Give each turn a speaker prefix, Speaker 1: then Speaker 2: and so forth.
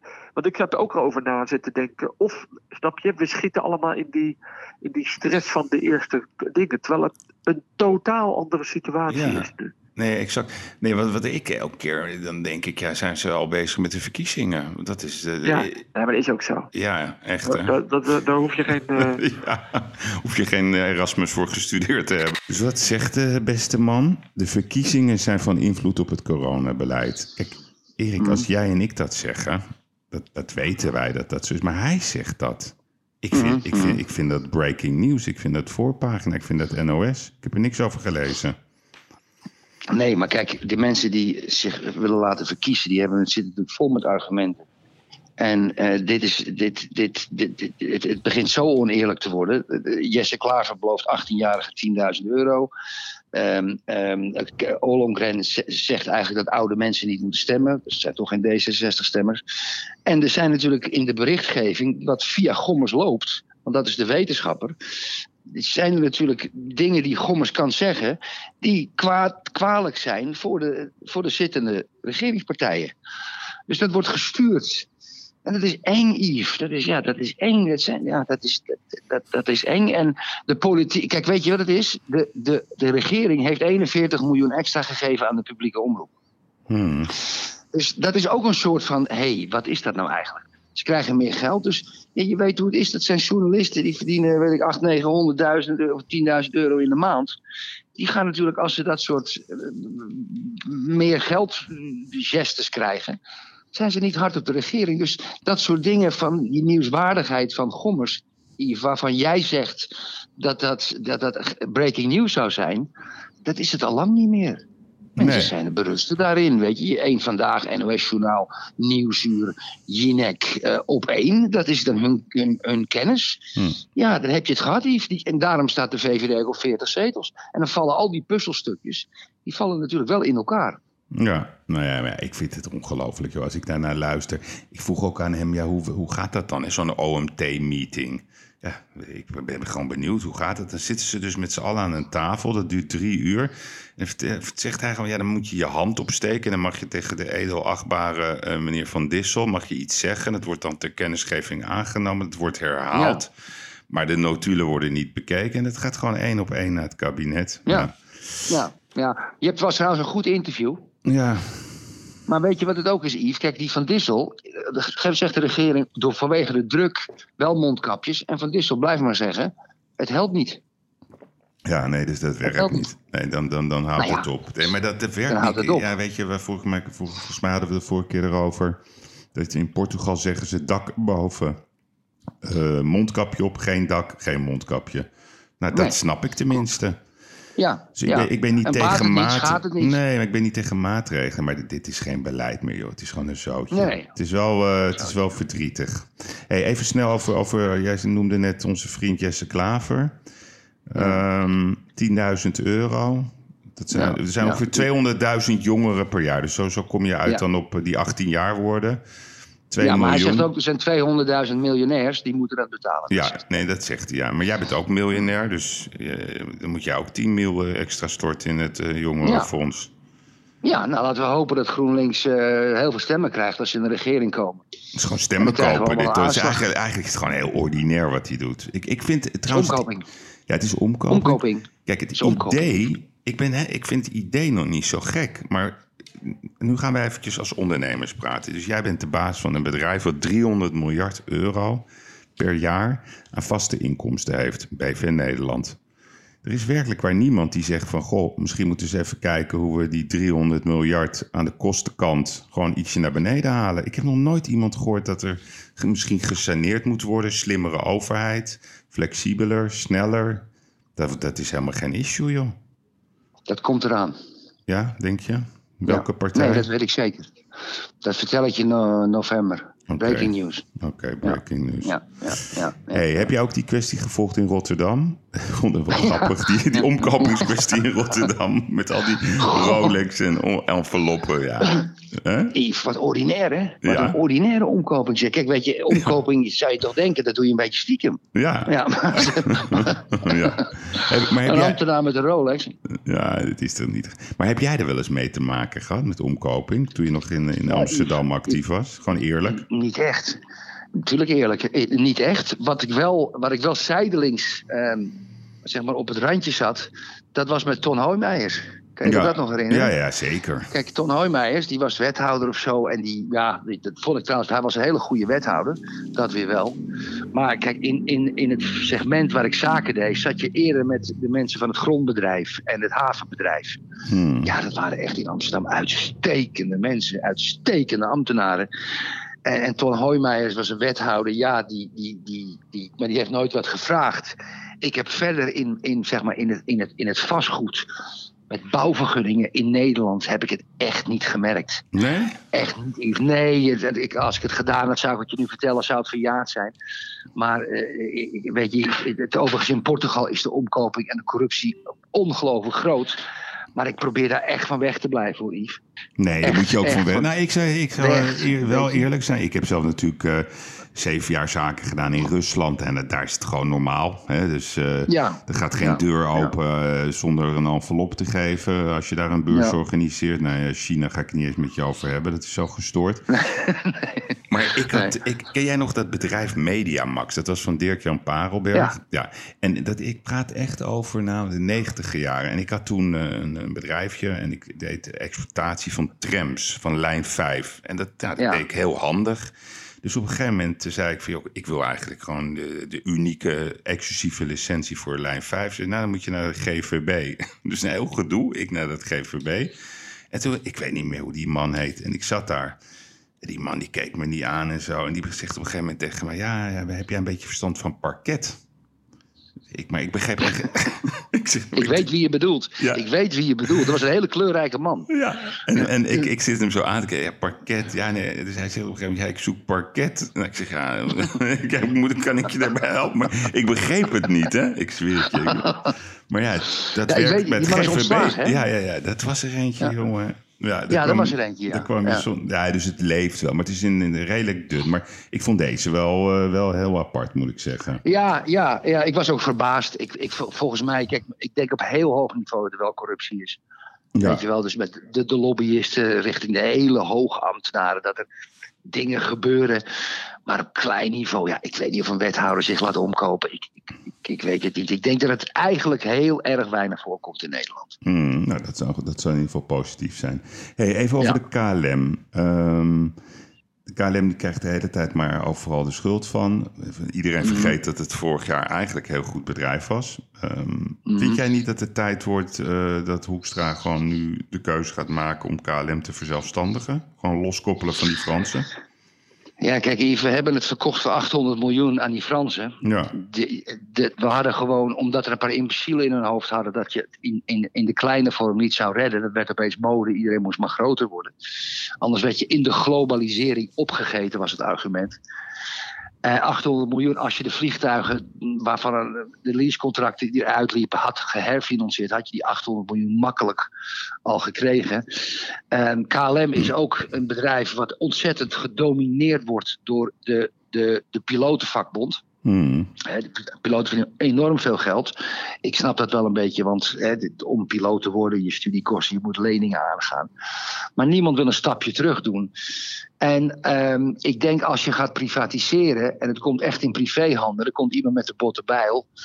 Speaker 1: want ik heb er ook over na zitten denken. Of, snap je, we schieten allemaal in die, in die stress van de eerste dingen. Terwijl het een totaal andere situatie
Speaker 2: Ja.
Speaker 1: is nu.
Speaker 2: Nee, exact. Nee, wat, wat ik elke keer, dan denk ik, ja, zijn ze al bezig met de verkiezingen? Dat is, eh,
Speaker 1: Ja,
Speaker 2: eh,
Speaker 1: nee, maar dat is ook zo.
Speaker 2: ja, echt. Hè?
Speaker 1: Daar, hoef je geen... eh,
Speaker 2: Ja, hoef je geen Erasmus voor gestudeerd te hebben. Dus wat zegt de beste man? De verkiezingen zijn van invloed op het coronabeleid. Kijk, Erik, als jij en ik dat zeggen, dat, dat weten wij dat dat zo is. Maar hij zegt dat. Ik vind, ik, vind, ik vind dat breaking news. Ik vind dat voorpagina. Ik vind dat NOS. Ik heb er niks over gelezen.
Speaker 3: Nee, maar kijk, de mensen die zich willen laten verkiezen, die hebben, zitten natuurlijk vol met argumenten. En eh, dit is, dit, dit, dit, dit- het, het begint zo oneerlijk te worden. Eh, Jesse Klaver belooft 18-jarige 10.000 euro. Ehm ehm, K- Ollongren z- zegt eigenlijk dat oude mensen niet moeten stemmen. Het zijn toch geen D66-stemmers. En er zijn natuurlijk in de berichtgeving, wat via Gommers loopt, want dat is de wetenschapper. Zijn er natuurlijk dingen die Gommers kan zeggen, die kwaad, kwalijk zijn voor de, voor de zittende regeringspartijen. Dus dat wordt gestuurd. En dat is eng, Yves. Dat is, ja, dat is eng. Dat, zijn, ja, dat, is, dat, dat, dat is eng. En de politiek. Kijk, weet je wat het is? De, de, de regering heeft 41 miljoen extra gegeven aan de publieke omroep.
Speaker 2: Hmm.
Speaker 3: Dus dat is ook een soort van: hé, hey, wat is dat nou eigenlijk? Ze krijgen meer geld. Dus ja, je weet hoe het is. Dat zijn journalisten die verdienen, weet ik, 8, 900.000 euro of 10.000 euro in de maand. Die gaan natuurlijk, als ze dat soort eh, meer geld gestes krijgen, zijn ze niet hard op de regering. Dus dat soort dingen van die nieuwswaardigheid van Gommers, waarvan jij zegt dat dat, dat dat breaking news zou zijn, dat is het al lang niet meer. Mensen
Speaker 2: Nee.
Speaker 3: zijn er berust daarin, weet je. Eén vandaag, NOS-journaal, Nieuwsuur, Jinek, eh, op één. Dat is dan hun, hun, hun kennis.
Speaker 2: Hm.
Speaker 3: Ja, dan heb je het gehad. Die- En daarom staat de VVD op 40 zetels. En dan vallen al die puzzelstukjes, die vallen natuurlijk wel in elkaar.
Speaker 2: Ja, nou ja, ik vind het ongelooflijk. joh. Als ik daarnaar luister. Ik vroeg ook aan hem, ja, hoe, hoe gaat dat dan in zo'n OMT-meeting? Ja, ik ben gewoon benieuwd, hoe gaat het? Dan zitten ze dus met z'n allen aan een tafel, dat duurt drie uur. En vert- zegt hij gewoon, ja, dan moet je je hand opsteken... en dan mag je tegen de edelachtbare eh, meneer Van Dissel mag je iets zeggen. Het wordt dan ter kennisgeving aangenomen, het wordt herhaald. Maar de notulen worden niet bekeken en het gaat gewoon één op één naar het kabinet.
Speaker 3: Ja. Ja, ja. Je hebt was trouwens een goed interview.
Speaker 2: Ja.
Speaker 3: Maar weet je wat het ook is, Yves? Kijk, die Van Dissel, eh, zegt de regering door, vanwege de druk wel mondkapjes. En Van Dissel blijft maar zeggen, het helpt niet.
Speaker 2: Ja, nee, dus dat werkt niet. Nee, dan, dan, dan houdt
Speaker 3: Nou ja,
Speaker 2: het op. Nee, maar dat, dat werkt niet.
Speaker 3: het.
Speaker 2: Ja, weet je, we vorige, mij- volgens mij hadden we de vorige keer erover. Dat in Portugal zeggen ze dak boven. eh, mondkapje op, geen dak, geen mondkapje. Nou, dat
Speaker 3: Nee.
Speaker 2: snap ik tenminste.
Speaker 3: Ja,
Speaker 2: Dus ik,
Speaker 3: ja.
Speaker 2: ben, ik ben niet
Speaker 3: En
Speaker 2: tegen
Speaker 3: niet,
Speaker 2: maat-
Speaker 3: schaadt het niet.
Speaker 2: Nee, maar ik ben niet tegen maatregelen. Maar dit, dit is geen beleid meer, joh. Het is gewoon een zootje.
Speaker 3: Nee.
Speaker 2: Het is wel, eh, het is wel verdrietig. Hey, even snel over, over... Jij noemde net onze vriend Jesse Klaver. Ehm 10.000 euro. Dat zijn,
Speaker 3: Ja,
Speaker 2: er zijn
Speaker 3: ja.
Speaker 2: ongeveer 200.000 jongeren per jaar. Dus zo, zo kom je uit
Speaker 3: Ja.
Speaker 2: dan op eh, die 18 jaar worden. 2
Speaker 3: ja, maar hij zegt ook, er zijn 200.000 miljonairs, die moeten dat betalen.
Speaker 2: Ja, nee, dat zegt hij. Ja. Maar jij bent ook miljonair, dus eh, dan moet jij ook 10 mil eh, extra storten in het eh, jongerenfonds.
Speaker 3: Ja, nou laten we hopen dat GroenLinks uh, heel veel stemmen krijgt als ze in de regering komen.
Speaker 2: Het is gewoon stemmen kopen. Dit is eigenlijk, eigenlijk is het gewoon heel ordinair wat hij doet. Ik, ik vind trouwens.
Speaker 3: Omkoping.
Speaker 2: Ja, het is omkoping.
Speaker 3: Omkoping.
Speaker 2: Kijk, het idee. Ik, ben, hè, ik vind het idee nog niet zo gek. Maar nu gaan we eventjes als ondernemers praten. Dus jij bent de baas van een bedrijf wat 300 miljard euro per jaar aan vaste inkomsten heeft, BV Nederland. Er is werkelijk waar niemand die zegt van... goh, misschien moeten we eens even kijken hoe we die 300 miljard aan de kostenkant... gewoon ietsje naar beneden halen. Ik heb nog nooit iemand gehoord dat er misschien gesaneerd moet worden. Slimmere overheid, flexibeler, sneller. Dat, dat is helemaal geen issue, joh.
Speaker 3: Dat komt eraan.
Speaker 2: Ja, denk je? Welke partij?
Speaker 3: Nee, dat weet ik zeker. Dat vertel ik je in november. Breaking news.
Speaker 2: Oké, breaking news.
Speaker 3: Ja, ja, ja,
Speaker 2: Hey, heb jij ook die kwestie gevolgd in Rotterdam? Vond het wel grappig, die, die omkopingskwestie in Rotterdam. Met al die Rolex en enveloppen, ja.
Speaker 3: Yves, wat ordinair, hè? Wat een ordinaire omkoping. Kijk, weet je, omkoping zou je toch denken, dat doe je een beetje stiekem.
Speaker 2: Ja.
Speaker 3: Ja, maar...
Speaker 2: ja. Maar heb
Speaker 3: een
Speaker 2: jij...
Speaker 3: met een Rolex.
Speaker 2: Ja, dat is er niet. Maar heb jij er wel eens mee te maken gehad met omkoping? Toen je nog in, in Amsterdam actief was? Gewoon eerlijk?
Speaker 3: Niet echt. Natuurlijk eerlijk, eh, niet echt. Wat ik wel, wat ik wel zijdelings ehm, zeg maar op het randje zat, dat was met Ton Hoijmeijers. Kan je
Speaker 2: ja.
Speaker 3: dat nog herinneren?
Speaker 2: Ja, ja, zeker.
Speaker 3: Kijk, Ton Hoijmeijers, die was wethouder of zo. En die, ja, dat vond ik trouwens, hij was een hele goede wethouder. Dat weer wel. Maar kijk, in, in, in het segment waar ik zaken deed, zat je eerder met de mensen van het grondbedrijf en het havenbedrijf.
Speaker 2: Hmm.
Speaker 3: Ja, dat waren echt in Amsterdam uitstekende mensen, uitstekende ambtenaren. En, en Ton Hoijmeijers was een wethouder, ja, die, die, die, die, maar die heeft nooit wat gevraagd. Ik heb verder in, in, zeg maar in, het, in, het, in het vastgoed met bouwvergunningen in Nederland heb ik het echt niet gemerkt.
Speaker 2: Nee?
Speaker 3: Echt niet. Nee, ik, als ik het gedaan had, zou ik het je nu vertellen, zou het verjaard zijn. Maar uh, weet je, het, overigens in Portugal is de omkoping en de corruptie ongelooflijk groot. Maar ik probeer daar echt van weg te blijven hoor, Yves.
Speaker 2: Nee, daar moet je ook van weg. Nou, ik, zei, ik zou eer, wel eerlijk zijn. Ik heb zelf natuurlijk uh, zeven jaar zaken gedaan in Rusland. En daar is het gewoon normaal. Hè? Dus uh,
Speaker 3: ja.
Speaker 2: er gaat geen
Speaker 3: ja.
Speaker 2: deur open ja. zonder een envelop te geven. Als je daar een beurs organiseert. Nou ja, China ga ik niet eens met je over hebben. Dat is zo gestoord.
Speaker 3: nee.
Speaker 2: Maar ik had, ik, ken jij nog dat bedrijf Mediamax? Dat was van Dirk-Jan Parelberg. Ja. En dat, ik praat echt over nou, de negentiger jaren. En ik had toen een, een bedrijfje en ik deed de van trams van lijn 5. En dat, nou, dat deed ik heel handig. Dus op een gegeven moment zei ik van, joh, ik wil eigenlijk gewoon de, de unieke exclusieve licentie voor lijn 5. Dus nou, dan moet je naar de GVB. Dus een heel gedoe, ik naar dat GVB. En toen, ik weet niet meer hoe die man heet. En ik zat daar. En die man die keek me niet aan en zo. En die zegt op een gegeven moment tegen me, ja, ja heb jij een beetje verstand van parket? Ik, maar ik echt...
Speaker 3: ik, zeg, ik weet wie je bedoelt. Ja. Ik weet wie je bedoelt. Dat was een hele kleurrijke man.
Speaker 2: Ja, en, en ik, ik zit hem zo aan te kijken. Ja, parket. Ja, nee. Dus hij zegt op een gegeven moment, ja, ik zoek parket. En ik zeg, ja, kijk, moet, kan ik je daarbij helpen? Maar ik begreep het niet, hè. Ik zweer het je. Maar ja, dat werkt
Speaker 3: weet,
Speaker 2: met
Speaker 3: GVB.
Speaker 2: Ja, ja, ja. Dat was er eentje, jongen. Ja,
Speaker 3: ja dat was er eentje, ja.
Speaker 2: Kwam
Speaker 3: ja.
Speaker 2: Zon, ja. dus het leeft wel. Maar het is in, in redelijk dun. Maar ik vond deze wel, uh, wel heel apart, moet ik zeggen.
Speaker 3: Ja, ja, ja ik was ook verbaasd. Ik, ik, volgens mij, kijk, ik denk op heel hoog niveau dat er wel corruptie is. Ja. Weet je wel, dus met de, de lobbyisten richting de hele hoogambtenaren. Dat er dingen gebeuren. Maar op klein niveau, ja, ik weet niet of een wethouder zich laat omkopen. Ik, ik, ik, weet het niet. Ik denk dat het eigenlijk heel erg weinig voorkomt in Nederland.
Speaker 2: Hmm, nou, dat zou, dat zou in ieder geval positief zijn. Hey, even over ja. de KLM. Um, de KLM krijgt de hele tijd maar overal de schuld van. Iedereen vergeet mm. dat het vorig jaar eigenlijk een heel goed bedrijf was. Um, mm. Vind jij niet dat het tijd wordt uh, dat Hoekstra gewoon nu de keuze gaat maken om KLM te verzelfstandigen? Gewoon loskoppelen van die Fransen?
Speaker 3: Ja, kijk, Yves, we hebben het verkocht voor 800 miljoen aan die Fransen.
Speaker 2: Ja.
Speaker 3: De, de, we hadden gewoon, omdat er een paar imbecielen in hun hoofd hadden... dat je het in, in, in de kleine vorm niet zou redden. Dat werd opeens mode, iedereen moest maar groter worden. Anders werd je in de globalisering opgegeten, was het argument. Uh, 800 miljoen als je de vliegtuigen waarvan de leasecontracten die eruit liepen had geherfinancierd, had je die 800 miljoen makkelijk al gekregen. KLM is ook een bedrijf wat ontzettend gedomineerd wordt door de, de, de pilotenvakbond.
Speaker 2: Hmm.
Speaker 3: De piloten verdienen enorm veel geld. Ik snap dat wel een beetje, want hè, om piloot te worden, je studiekosten, je moet leningen aangaan. Maar niemand wil een stapje terug doen. En ehm, ik denk als je gaat privatiseren en het komt echt in privéhanden, er komt iemand met de botte bijl,